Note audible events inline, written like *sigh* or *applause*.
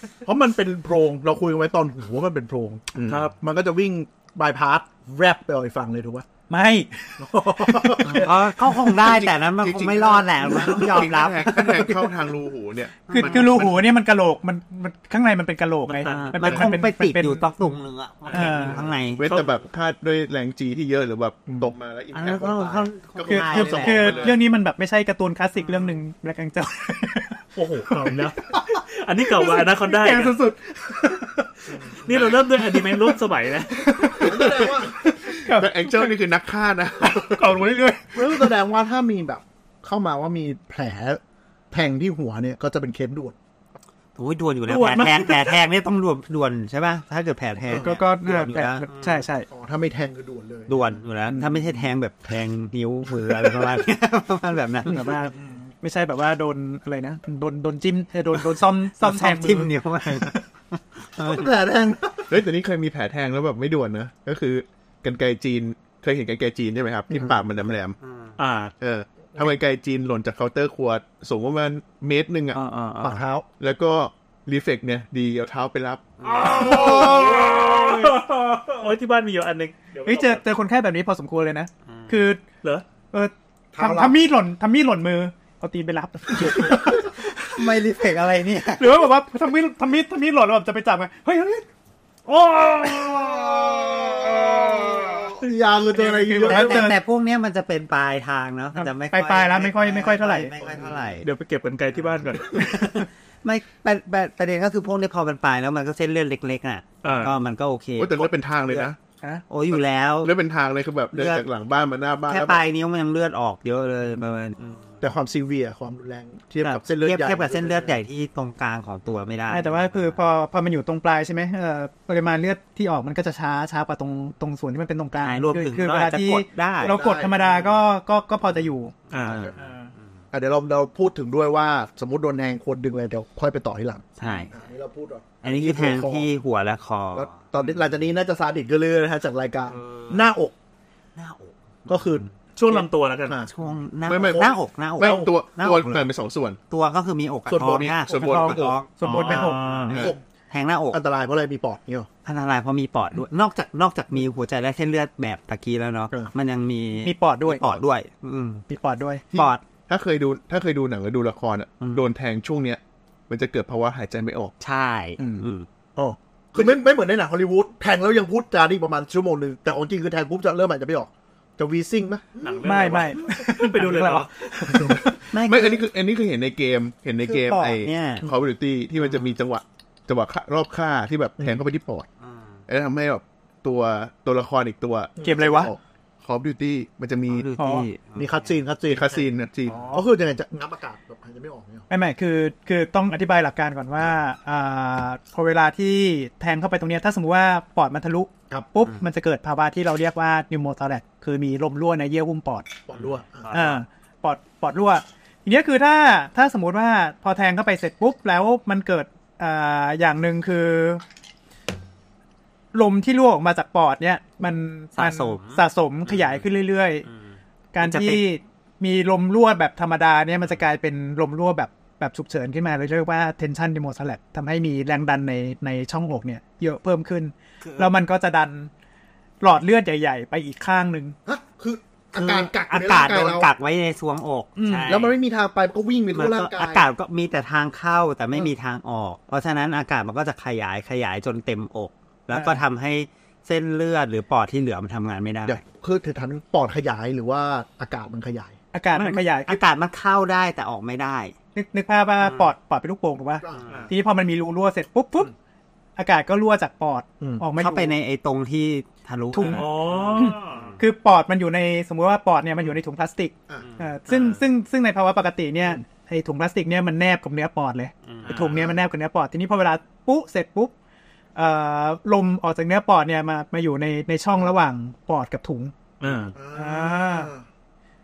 เพราะมันเป็นโพรงเราคุยกันไว้ตอนหูว่ามันเป็นโพรง ครับ มันก็จะวิ่งบายพาสแรบไปเอาอีกฝั่งเลยถูกปะ ไม่ เขาเขาคงได้แต่นั้นมัน จริง ค ๆ งไม่รอดแหละมันต้องยอมรับ แทงแทงเข้าทางรูหูเนี่ย คือ มัน คือรูหูเนี่ยมันกะโหลกมันมันข้างในมันเป็นกะโหลกไง มันคงไปติด มันเ อยู่ตอกตุ่มหนึงอะ เออ ข้างใน เว้นแต่แบบคาดด้วยแรงจีที่เยอะหรือแบบตกมาแล้วอิม อัน แพ นั้น ค ก็เขา ก็ คือ ตาย คือ สมง คือ ไปลย เรื่องนี้มันแบบไม่ใช่การ์ตูนคลาสสิกเรื่องหนึ่งแบล็กแองเจล โอ้โหเก่านะอันนี้เก่ากว่าอนาคอนได้ แก่สุด นี่เราเริ่มด้วยอนิเมะร่วมสมัยนะ แต่แองเจิลนี่คือนักฆ่านะ ๆเก่าลงเรื่อย เรื่องแสดงว่าถ้ามีแบบ เข้ามาว่ามีแผลแทงที่หัวเนี่ยก็จะเป็นเคสด่วน โอ้ยด่วนอยู่แล้ว ด่วน แผล มากแทงแผลแทงเนี่ยต้องด่วนด่วนใช่ป่ะถ้าเกิดแผลแทง ๆก็ก็ ด่ว เอน อ อยู่ แต่ แล้ว ใช่ใช่ อ๋อ ถ้าไม่แทงคือด่วนเลย ด่วนอยู่แล้วถ้าไม่ใช่แทงแบบแทงนิ้วมืออะไรประมาณเนี้ยประมาณแบบนั้น แบบว่าไม่ใช่แบบว่าโดนอะไรนะโดนโดนจิ้มเออโดนโดนซ่อมซ่อมแทง ทิ่ม มือ นิ้วอะไร แผลแทง เฮ้ยแต่นี่เคยมีแผลแทงแล้วแบบไม่ด่วนนะ ก็คือกันไกรจีนเคยเห็นกันไกรจีนใช่ไหมครับที่ปากมันแหลม อ่า ๆเออทำกันไกรจีนหล่นจากเคาน์เตอร์ครัวสูงประมาณเมตรหนึ่งอ่ะ ปากเท้า แล้วก็รีเฟกเนี่ย ดีเอาเท้าไปรับ โอ้ยที่บ้านมีอยู่อันหนึงดี๋ยว เฮ้ยเจอเจอคนไข้แบบนี้พอสมควรเลยนะ คือ เหรอ เออ เท้ารับ ทำทำมีดหล่นทำมีดหล่นมือเอาตีนไป *laughs* รับ ไม่รีเฟกอะไรเนี่ย หรือว่าแบบว่าทำมีดทำมีดทำมีดหล่นแล้วแบบจะไปจับไงเฮ้ยเฮ้ย โอ้ ยาคือเจออะไรอย่างเงี้ แต่ ย แต่แต่พวกเนี้ยมันจะเป็นปลายทางเนาะมันจะไม่ค่อ ปลายๆแล้วไม่ค่อยไม่ค่อยเท่าไหร่ ไม่ค่อยเท่าไหร่ เดี๋ยวไปเก็บกันไกลที่บ้านก่อน ไม่ประประประเด็นก็คือพวกเนี้ยพอเป็นปลายแล้วมันก็เส้นเลือดเล็กๆน่ะ อ่า ก็มันก็โอเค โอ้ยแต่เลือดเป็นทางเลยนะ โอ้ยอยู่แล้ว เลือดเป็นทางเลยคือแบบเดิน เลือด จากหลังบ้านมาหน้าบ้าน แค่ แล้ว ป แบ ลา บ ยนิ้วมันยังเลือดออกเยอะเลยประมาณ แต่ความซีเวียความรุนแรงเทียบกับเส้นเลือด เทียบ ใหญ่ เทียบกับเส้นเลือดใหญ่ที่ตรงกลางของตัวไม่ได้ ใช่แต่ว่าคือพอพอมันอยู่ตรงปลายใช่ไหมเอ่อปริมาณเลือดที่ออกมันก็จะช้าช้ากว่าตรงตรงส่วนที่มันเป็นตรงกลาง ใช่รวมถึง คือ เรา เว อา ลา จจะ ที่ กดได้ เรากดธรรมดาก็ก็ก็พอจะอยู่ อ่า เออ อ่ะเดี๋ยวเราเราพูดถึงด้วยว่า สมมติโดนแทงควรดึงเลยเดี๋ยวค่อยไปต่อที่หลัง ใช่ อ่ะนี่เราพูดก่อน อันนี้คือแทงที่หัวและคอ แล้วตอนนี้หลังจากนี้น่าจะซาดิสกันเลยนะฮะจากรายการหน้าอก หน้าอก ก็คือ ช่วงลำตัวแล้วกัน อ่า ช่วงหน้า ไม่ไม่ หน้าอกหน้าอก ไม่ตัว หน้า ตัว อก แบ่งเป็นสองส่วน ตัวก็คือมีอกกับ ส่วน ท้ บ อน งอ่ะ ส่วนบน ท้อง กับท้อง ส่วนบนเป็นหก เออ อก แทงหน้าอก อันตรายเพราะอะไรมีปอดเนี่ยหรอ อันตรายเพราะมีปอดด้วย นอกจากนอกจากมีหัวใจและเส้นเลือดแบบตะกี้แล้วเนาะ เออ มันยังมี มีปอดด้วย ปอดด้วย อืม มีปอดด้วย ปอด ถ้าเคยดูถ้าเคยดูหนังหรือดูละครอะ อืม โดนแทงช่วงเนี้ย ไป มันจะเกิดภาวะหายใจไม่ออก ใช่อืม อ๋อ คือไม่ไม่เหมือนในหนังฮอลลีวูดแทงแล้วยังพูดจาได้อีกประมาณชั่วโมงหนึ่งแต่ของจริงคือแทงปุ๊บจะเริ่มอาจจะไม่ออก จะวีซิ่งไหม หนังเรื่อง ไม่ อะรวะ ไม่ ไปดูเลยเหรอ ไม่ ไม่ อันนี้คือ อันนี้คือเห็นในเกม เห็นในเกม คือปอด ไอ้ เนี่ย Call of Duty ที่มันจะมีจังหวะ จังหวะฆ่ารอบฆ่าที่แบบแทงเข้าไปที่ปอด อ่า แล้วทำให้แบบตัวตัวละครอีกตัว เกมอะไรวะ Call of Duty มันจะมี ดู อ๋อ ที่ มีคัตซีนคัตซีน คาซีนนะจีน ก็คือยังไงจะงับอากาศแบบหายใจไม่ออกเนี่ย ไม่ไม่คือคือต้องอธิบายหลักการก่อนว่าอ่าพอเวลาที่แทงเข้าไปตรงเนี้ยถ้าสมมติว่าปอดมันทะลุ ครับ ปุ๊บ มันจะเกิดภาวะที่เราเรียกว่านิวโมทอแรกคือมีลมรั่วในเยื่อหุ้มปอด ปอดรั่วอ่ะ เออปอดปอดรั่วทีเนี้ยคือถ้าถ้าสมมุติว่าพอแทงเข้าไปเสร็จปุ๊บ แล้วมันเกิดอ่าอย่างหนึ่งคือ ลมที่รั่วออกมาจากปอดเนี่ย มันน สะสม สะสมขยายขึ้นเรื่อย อืม ๆ การที่มีลมรั่วแบบธรรมดาเนี่ยมันจะกลายเป็นลมรั่วแบบแบบฉุกเฉินขึ้นมาเราเรียกว่า tension d e m o s l a t ทำให้มีแรงดันในในช่องอกเนี่ย เยอะเพิ่มขึ้น แล้วมันก็จะดันหลอดเลือดใหญ่ ๆ ไปอีกข้างหนึ่ง ฮะคืออากาศกัก อา ยู่ในร่ กาง ศโดน เร กักไว้ในซวงอก อืม ใช่ แล้วมันไม่มีทางไปมันก็วิ่งไป มั ทั่วนก็ ร่างกาย อากาศก็มีแต่ทางเข้าแต่ไม่มีทางออก เพราะฉะนั้นอากาศมันก็จะขยายขยายจนเต็มอก แล้วก็ทำให้เส้นเลือดหรือปอดที่เหลือมันทำงานไม่ได้ เดี๋ยวคือเธอทันปอดขยายหรือว่าอากาศมันขยาย อากาศมันขยายคือ อากาศมันเข้าได้แต่ออกไม่ได้ นึกนึกภาพว่า อ่า ปอดปอดเป็นลูกโป่งถูกป่ะ อ่า ทีนี้พอมันมีรูรั่วเสร็จปุ๊บปุ๊บอากาศก็รั่วจากปอด อืม ออกมาอ เข้า ยู่ ไปในไอ้ตรงที่ทะลุ ถุง อ๋อ คือปอดมันอยู่ในสมมติว่าปอดเนี่ยมันอยู่ในถุงพลาสติก อ่า เอ่อซึ่ง อ่า ซึ่งซึ่งในภาวะปกติเนี่ยไอ้ถุงพลาสติกเนี่ยมันแนบกับเนื้อปอดเลยไอ้ถุงเนี่ยมันแนบกับเนื้อปอดทีนี้พอเวลาปุ๊เสร็จปุ๊บเอ่อลมออกจากเนื้อปอดเนี่ยมามาอยู่ในในช่องระหว่างปอดกับถุง อ่า อ่า